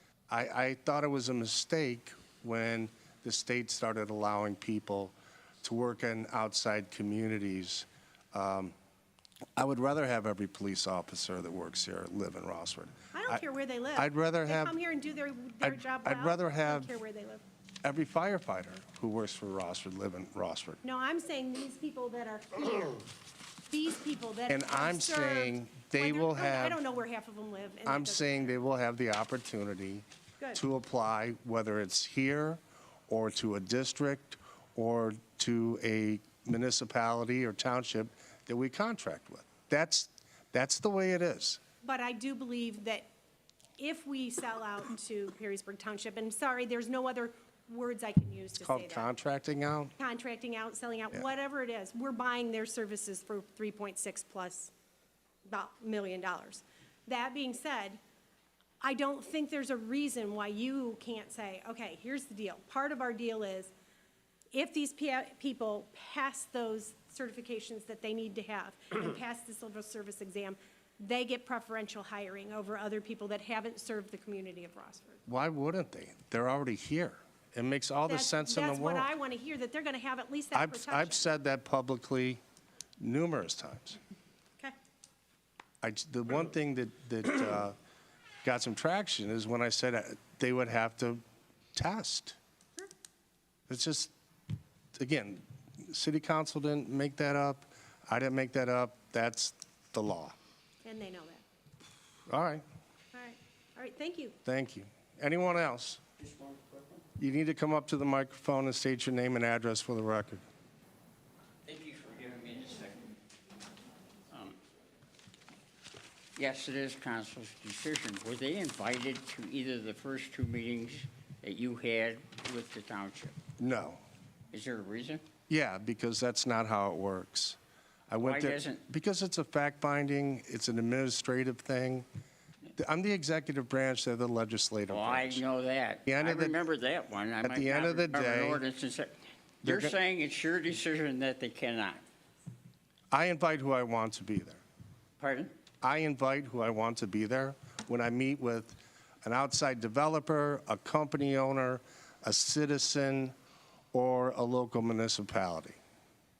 I, I thought it was a mistake when the state started allowing people to work in outside communities. Um, I would rather have every police officer that works here live in Rossford. I don't care where they live. I'd rather have. They come here and do their, their I'd- job well. I'd rather I have- don't care where they live. every firefighter who works for Rossford live in Rossford. No, I'm saying these people that are here, these people that And have I'm served, saying they when they're- will I have- don't know where half of them live. and that I'm doesn't saying matter. they will have the opportunity Good. to apply, whether it's here or to a district or to a municipality or township that we contract with. That's, that's the way it is. But I do believe that if we sell out to Perrysburg Township, and sorry, there's no other words I can use to say Called that. contracting out. Contracting out, selling out, Yeah. whatever it is, we're buying their services for 3.6 plus about million dollars. That being said, I don't think there's a reason why you can't say, okay, here's the deal. Part of our deal is if these pea- people pass those certifications that they need to have and pass the civil service exam, they get preferential hiring over other people that haven't served the community of Rossford. Why wouldn't they? They're already here. It makes all the That's- sense in the world. That's what I want to hear, that they're going to have at least that I've, I've protection. said that publicly numerous times. Okay. I j the one thing that, that uh, got some traction is when I said uh, they would have to test. Sure. It's just, again, city council didn't make that up. I didn't make that up. That's the law. And they know that. All right, All right, all right, thank you. thank you. Anyone else? You need to come up to the microphone and state your name and address for the record. Thank you for giving me a second. Um, Yes, it is council's decision. Were they invited to either the first two meetings that you had with the township? No. Is there a reason? Yeah, because that's not how it works. I went Why there- doesn't- Because it's a fact-finding, it's an administrative thing. The- I'm the executive branch, they're the legislative Well, I branch. know that. The end I of the- remember that one. I At might the end not of the remember an day, ordinance and se- they're You're go- saying it's your decision that they cannot. I invite who I want to be there. Pardon? I invite who I want to be there. When I meet with an outside developer, a company owner, a citizen, or a local municipality.